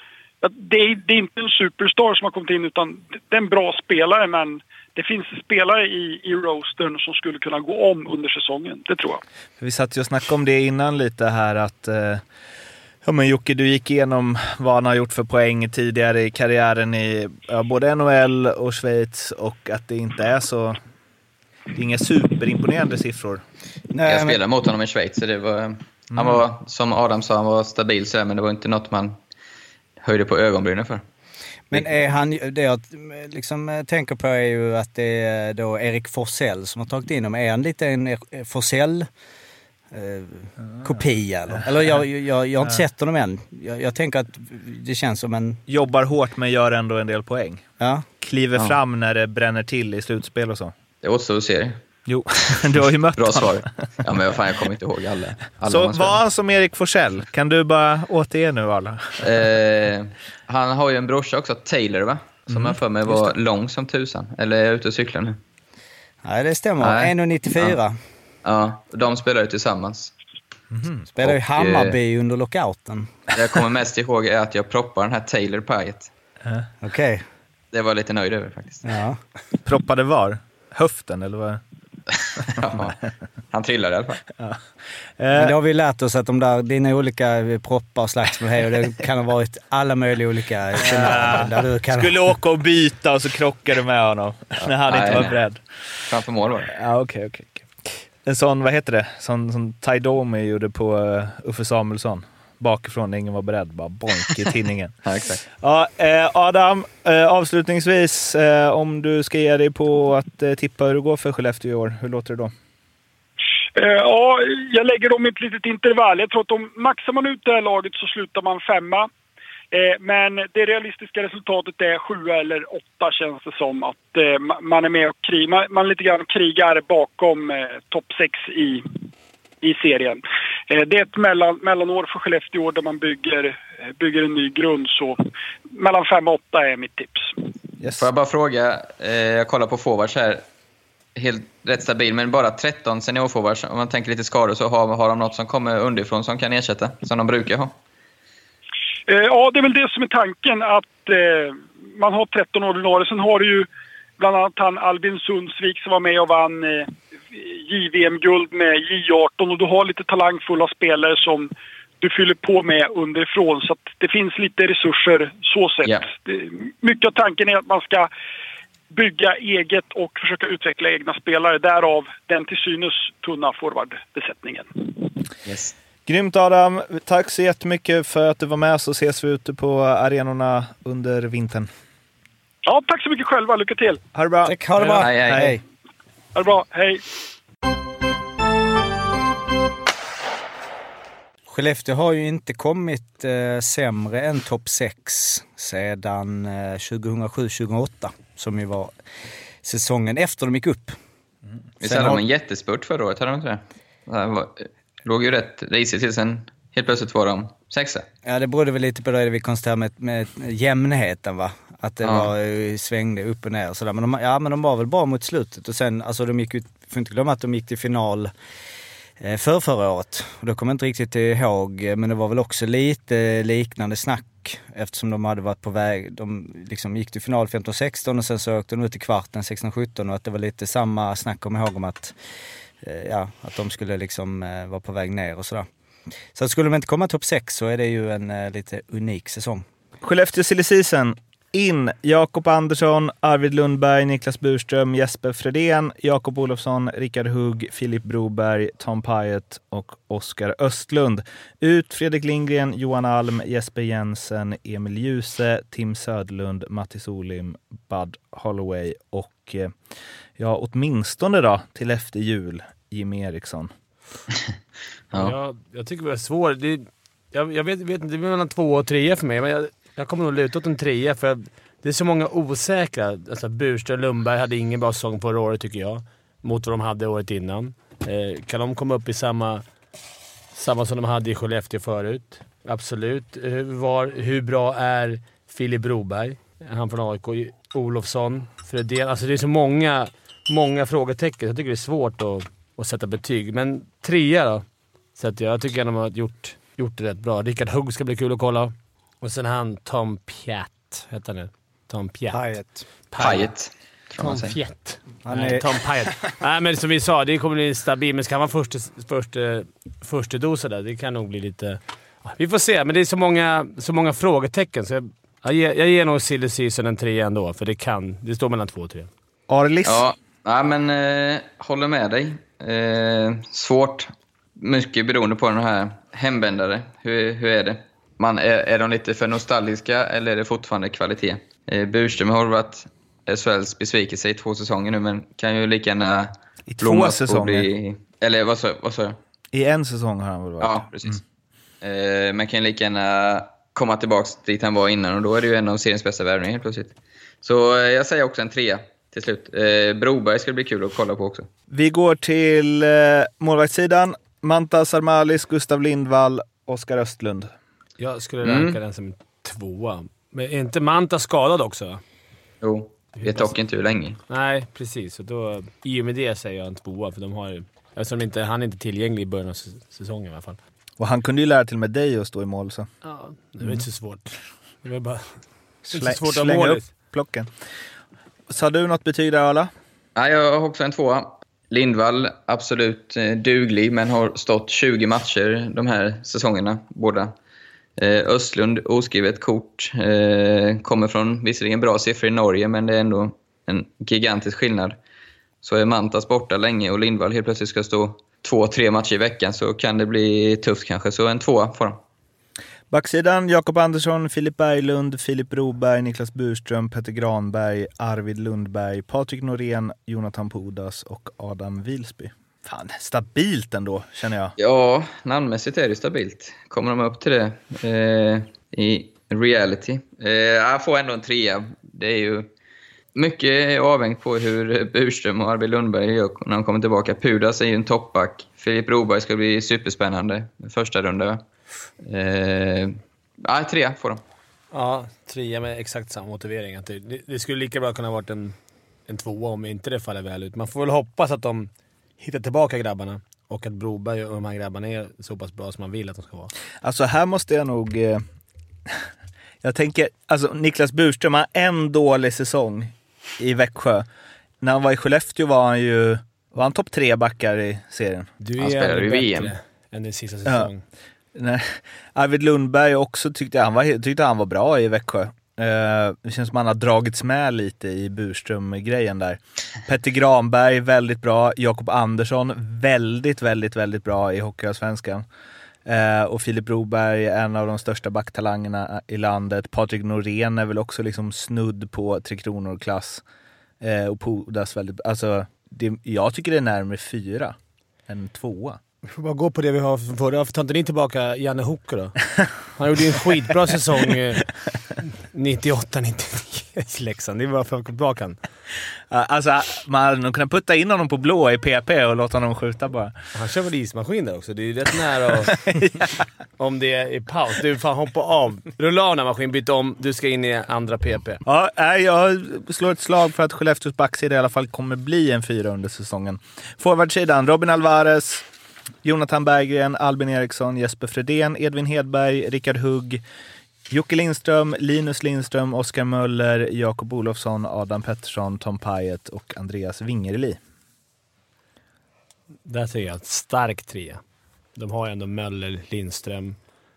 att det, är, det är inte en superstar som har kommit in utan det är en bra spelare men det finns spelare i, i roastern som skulle kunna gå om under säsongen. Det tror jag. Vi satt ju och snackade om det innan lite här att eh, ja, men Jocke, du gick igenom vad han har gjort för poäng tidigare i karriären i ja, både NHL och Schweiz och att det inte är så... Det är inga superimponerande siffror. Nej, jag men- spelade mot honom i Schweiz, så det var, han var, som Adam sa, han var stabil sådär, men det var inte något man höjde på ögonbrynen för. Men är han, det jag liksom eh, tänker på är ju att det är då Erik Forsell som har tagit in dem. Är han lite en eh, Forsell eh, kopia eller? Eller jag, jag, jag har inte sett honom än. Jag, jag tänker att det känns som en... Jobbar hårt men gör ändå en del poäng. Ja. Kliver Ja. fram när det bränner till i slutspel och så. Det återstår att se. Jo, du har ju mött Bra honom. svar. Ja, men vad fan, jag kommer inte ihåg alla. alla Så spelar. var han som Erik Forsell? Kan du bara återge nu alla? Eh, han har ju en brorsa också, Taylor, va? Som Mm, jag för mig var lång som tusan. Eller är jag ute och cyklar nu? Nej, det stämmer. Nej. 1,94. Ja, de spelar ju tillsammans. Spelar ju Hammarby under lockouten. Det jag kommer mest ihåg är att jag proppade den här Taylor pajet. Okej. Det var jag lite nöjd över faktiskt. Ja. Proppade var? Höften eller vad? Ja, han trillade i alla fall. Men det har vi lärt oss att de där, dina olika proppar och slagsmål här, det kan ha varit alla möjliga olika du kan... Skulle åka och byta och så krockade du med honom när han inte Nej, var nej. beredd. Framför mål var det. Ja, okej, okej. okej. En sån, vad heter det? Sån som Ty Domi gjorde på uh, Uffe Samuelsson. Bakifrån ingen var beredd. Bara bonk i tinningen. Ja, exakt. Ja, eh, Adam, eh, avslutningsvis, eh, om du ska ge dig på att eh, tippa hur det går för Skellefteå i år, hur låter det då? Eh, ja, jag lägger dem i ett litet intervall. Jag tror att om maxar man ut det här laget så slutar man femma. Eh, men det realistiska resultatet är sju eller åtta känns det som. Att eh, ma- man är med och krigar, man, lite grann krigar bakom eh, topp sex i, i serien. Det är ett mellan, mellanår för Skellefteå år där man bygger, bygger en ny grund. Så mellan fem och åtta är mitt tips. Yes. Får jag bara fråga, jag kollar på forwards här. Helt rätt stabil, men bara 13 seniorforwards. Om man tänker lite skador så har, har de något som kommer underifrån som kan ersätta, som de brukar ha. Eh, ja, det är väl det som är tanken. Att eh, man har 13 ordinarie. Sen har du ju bland annat han Albin Sundsvik som var med och vann eh, JVM-guld med J18. Och du har lite talangfulla spelare som du fyller på med underifrån. Så att det finns lite resurser så sett. Det, mycket av tanken är att man ska bygga eget och försöka utveckla egna spelare. Därav den till synes tunna forwardbesättningen. Yes. Grymt Adam! Tack så jättemycket för att du var med så ses vi ute på arenorna under vintern. Ja, tack så mycket själva. Lycka till! Ha det bra! Tack, ha det bra! Hej, hej. hej. Ha det bra. Hej! Skellefteå har ju inte kommit eh, sämre än topp 6 sedan eh, 2007-2008 som ju var säsongen efter de gick upp. Visst Sen hade har- de en jättespurt förra året? Hade de inte det? Låg ju rätt risigt till, sen helt plötsligt var de sexa. Ja, det berodde väl lite på det vi konstaterade med, med jämnheten va. Att det Ja. var, eh, svängde upp och ner och sådär. Men de, ja, men de var väl bra mot slutet och sen, alltså de gick ju, får inte glömma att de gick till final eh, för förra året. Och då kommer jag inte riktigt ihåg, men det var väl också lite liknande snack eftersom de hade varit på väg, de liksom gick till final 15-16 och sen så åkte de ut i kvarten 16-17 och att det var lite samma snack kommer jag ihåg om att, Eh, ja, att de skulle liksom eh, vara på väg ner och sådär. Så att skulle de inte komma topp 6 så är det ju en eh, lite unik säsong. Skellefteå silly season. In Jakob Andersson, Arvid Lundberg, Niklas Burström, Jesper Fredén, Jakob Olofsson, Rickard Hugg, Filip Broberg, Tom Pyatt och Oskar Östlund. Ut Fredrik Lindgren, Johan Alm, Jesper Jensen, Emil Djuse, Tim Söderlund, Mattis Olim, Bud Holloway och eh, ja, åtminstone då till efter jul, Jimmy Eriksson. Ja. Jag, jag tycker det är svårt. Det, jag, jag vet, vet inte, det är mellan två och tre för mig, men jag, jag kommer nog luta åt en trea för det är så många osäkra. Alltså Burström Lundberg hade ingen bra säsong förra året tycker jag, mot vad de hade året innan. Eh, kan de komma upp i samma, samma som de hade i Skellefteå förut? Absolut. Hur, var, hur bra är Filip Broberg? Han från AIK. Olofsson, Fredén. Alltså det är så många, många frågetecken. Jag tycker det är svårt att, att sätta betyg. Men trea då? Så att jag tycker att de har gjort, gjort det rätt bra. Rickard Hugg ska bli kul att kolla. Och sen han Tom Piat, heter han det? Tom Piat. Payet. Pajet, tror man Tom säger. Piat. Han Nej, är- Tom Pyatt. Nej, men som vi sa, det kommer bli stabilt. Men ska han vara första, första, första dosen där, det kan nog bli lite... Vi får se, men det är så många, så många frågetecken. Så jag, jag, ger, jag ger nog silly season en trea ändå, för det kan. Det står mellan två och tre. Arlis? Ja, ja men eh, håller med dig. Eh, svårt. Mycket beroende på den här hemvändare. Hur, hur är det? Man, är, är de lite för nostalgiska eller är det fortfarande kvalitet? Eh, Burström har varit SHLs besvikelse i två säsonger nu, men kan ju lika gärna I två säsonger? Bli, eller vad sa vad sa jag? I en säsong har han väl varit? Ja, precis. Eh, men kan lika gärna komma tillbaka dit han var innan och då är det ju en av seriens bästa värvningar helt plötsligt. Så eh, jag säger också en trea till slut. Eh, Broberg ska bli kul att kolla på också. Vi går till eh, målvaktssidan. Mantas Armalis, Gustav Lindvall, Oskar Östlund. Jag skulle Mm. ranka den som tvåa. Men är inte Manta skadad också? Jo, vet dock inte hur länge. Nej, precis. Så då, I och med det säger jag en tvåa, för de har ju... Eftersom inte, han är inte tillgänglig i början av säs- säsongen i alla fall. Och han kunde ju lära till med dig att stå i mål så. Ja, det var inte så svårt. Det var bara... Det är Slä, så svårt att ha slänga upp plocken. Sa du något betyg där Arla? Nej, jag har också en tvåa. Lindvall, absolut eh, duglig, men har stått 20 matcher de här säsongerna, båda. Eh, Östlund, oskrivet kort. Eh, kommer från visserligen bra siffror i Norge, men det är ändå en gigantisk skillnad. Så är Mantas borta länge och Lindvall helt plötsligt ska stå två, tre matcher i veckan så kan det bli tufft kanske. Så en tvåa får de. Backsidan, Jakob Andersson, Filip Berglund, Filip Broberg, Niklas Burström, Petter Granberg, Arvid Lundberg, Patrik Norén, Jonathan Pudas och Adam Wilsby. Fan, stabilt ändå, känner jag. Ja, namnmässigt är det stabilt. Kommer de upp till det eh, i reality? Eh, jag får ändå en trea. Det är ju mycket avhängt på hur Burström och Arvid Lundberg gör när de kommer tillbaka. Pudas är ju en toppback. Filip Broberg ska bli superspännande. Första runda. Eh, ja, trea får de. Ja, trea med exakt samma motivering. Att det, det, skulle lika bra kunna varit en, en tvåa om inte det faller väl ut. Man får väl hoppas att de hittar tillbaka grabbarna och att Broberg och de här grabbarna är så pass bra som man vill att de ska vara. Alltså här måste jag nog... Eh, jag tänker, alltså Niklas Burström har en dålig säsong i Växjö. När han var i Skellefteå var han ju... Var han topp tre backar i serien? Du Han är spelar ändå i VM. än din sista Ja. Nej. Arvid Lundberg också tyckte han var, tyckte han var bra i Växjö. Eh, det känns som han har dragits med lite i Burström-grejen där. Petter Granberg, väldigt bra. Jakob Andersson, väldigt, väldigt, väldigt bra i Hockeyallsvenskan. Eh, och Filip Broberg, en av de största backtalangerna i landet. Patrik Norén är väl också liksom snudd på Tre Kronor-klass. Eh, och Pudas väldigt... Alltså, det, jag tycker det är närmare fyra än tvåa. Vi får bara gå på det vi har från förra. Varför tar inte ni tillbaka Janne Hoke då? Han gjorde ju en skitbra säsong eh, 98-99 i Leksand. Det är bara för att få tillbaka han. Alltså, man hade nog kunnat putta in honom på blå i PP och låta honom skjuta bara. Han kör väl ismaskin där också? Det är ju rätt nära att... Om det är i paus. Du, fan hoppa av. Rulla av den här maskinen, byt om. Du ska in i andra PP. Ja, jag slår ett slag för att Skellefteås backsida i alla fall kommer bli en fyra under säsongen. Forwardsidan, Robin Alvarez, Jonathan Berggren, Albin Eriksson, Jesper Fredén, Edvin Hedberg, Rickard Hugg, Jocke Lindström, Linus Lindström, Oskar Möller, Jakob Olofsson, Adam Pettersson, Tom Pajet och Andreas Wingerli. Där ser jag ett stark trea. De har ju ändå Möller, Lindström.